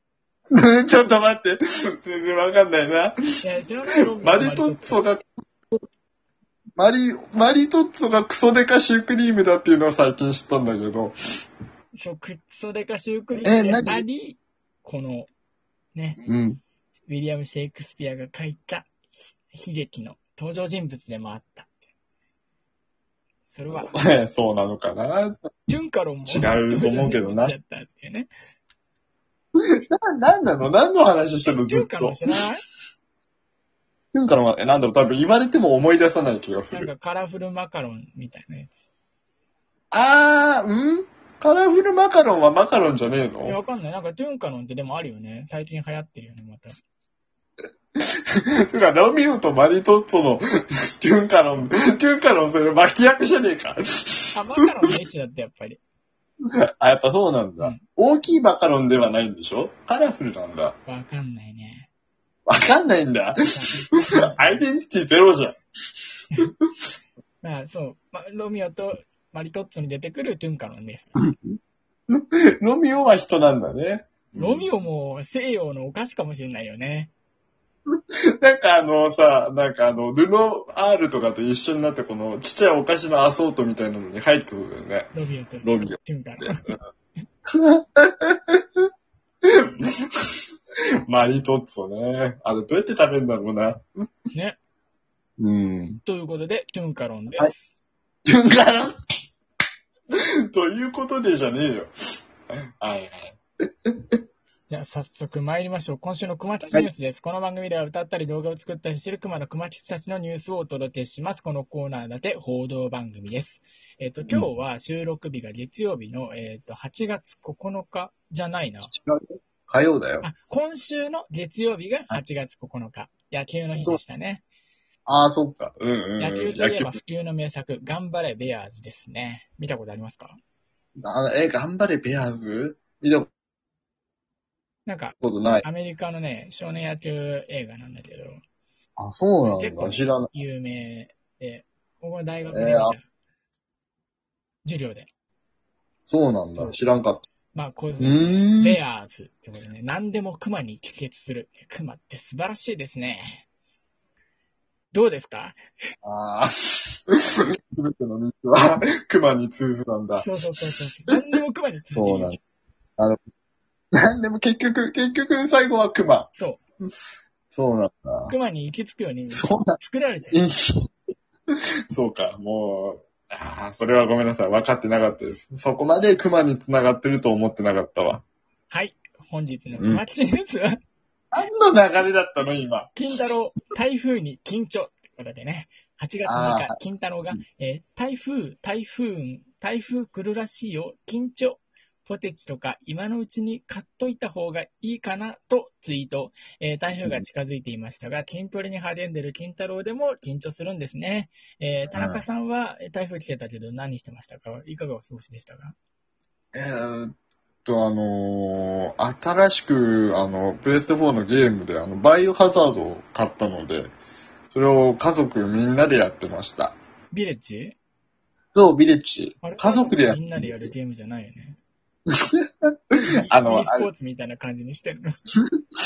ちょっと待って。全然わかんないな。いや、知らないロミオとマリトッツォが、マリ、マリトッツォがクソデカシュークリームだっていうのは最近知ったんだけど。ォ。そう、クッソデカシュークリえーム何であり、この、ね、うん。ウィリアム・シェイクスピアが書いたひ悲劇の登場人物でもあったって。それは、そう なのかな。ジュンカロンも違うと思うけどな登場人物だったっていうね。な、なんなの何の話してるのジずっュンカロンと。知らないジュンカロンは、えなんだろう、多分言われても思い出さない気がすなんる。かカラフルマカロンみたいなやつ。あー、んカラフルマカロンはマカロンじゃねええ、のわかんない。なんかジュンカロンってでもあるよね。最近流行ってるよね、また。てか、ロミオとマリトッツォの ジュンカロン、ジュンカロンそれ脇役じゃねえか。あ、マカロンの一種だって、やっぱり。 あ、やっぱそうなんだ。うん大きいマカロンではないんでしょカラフルなんだ。わかんないね。わかんないんだ。アイデンティティゼロじゃん。まあ、そう、まあ、ロミオとマリトッツォに出てくるジュンカロンです。ロミオは人なんだね。ロミオオも西洋のお菓子かもしれないよね。なんかあのさ、なんかあの、ルノアールとかと一緒になってこのちっちゃいお菓子のアソートみたいなのに入ってそうだよ ね。ロミオとロミオ。ジュンカロン。マリトッツォね。あれどうやって食べるんだろうな。ね。うん。 ということで、ジュンカロンです。はいジュンカロンということでじゃねえよ。はいはい。じゃあ、早速参りましょう。今週の熊吉ニュースです。この番組では歌ったり動画を作ったりしている熊の熊吉たちのニュースをお届けします。このコーナーだけ報道番組です。えっ、と、今日は収録日が月曜日の、えっ、と、8月9日じゃないな。違うよ火曜だよ。あ、今週の月曜日が8月9日。野球の日でしたね。ああ、そっか。うんうんうん。野球といえば不球の名作、頑張れベアーズですね。見たことありますかあの、え、頑張れ、ベアーズ見たこなんか、とない。アメリカのね、少年野球映画なんだけど、あ、そうなん結だ。構知らない。有名で、僕の大学で見えーあた。授業で。そうなんだ。知らんかった。まあ、こういうう、ーん。ベアーズってことでね、何でも熊に帰結する。熊って素晴らしいですね。どうですかああ。すべての道は、 熊に通ずなんだ。そうそうそうそう。何でも熊に通じる。そうなんだ。あの、なん でも結局、結局最後は熊。そそうなんう。だ。熊に行き着くようにそうなん作られてる。だ。 そうか、もう、ああ、それはごめんなさい。分かってなかったです。そこまで熊に繋がってると思ってなかったわ。はい。本日の熊吉ニュースは、 何の流れだったの、今。金太郎、台風に緊張ってことでね、8月あ6ー日、金太郎が、えー台風、台風雲、台風来るらしいよ、緊張。ポテチとか今のうちに買っといた方がいいかなとツイート。えー台風が近づいていましたが、筋トレに励んでる金太郎でも緊張するんですね。えー田中さんはえー台風来てたけど何してましたかいかがお過ごしでしたかえーっと、あのー新しく、あの、プレステ4のゲームで、あの、バイオハザードを買ったので、それを家族みんなでやってました。ビレッジそう、ビレッジあれ。家族でやっみんなでやるる。ゲームじゃないよね。 あの e スポーツみたいな感じにしてる の。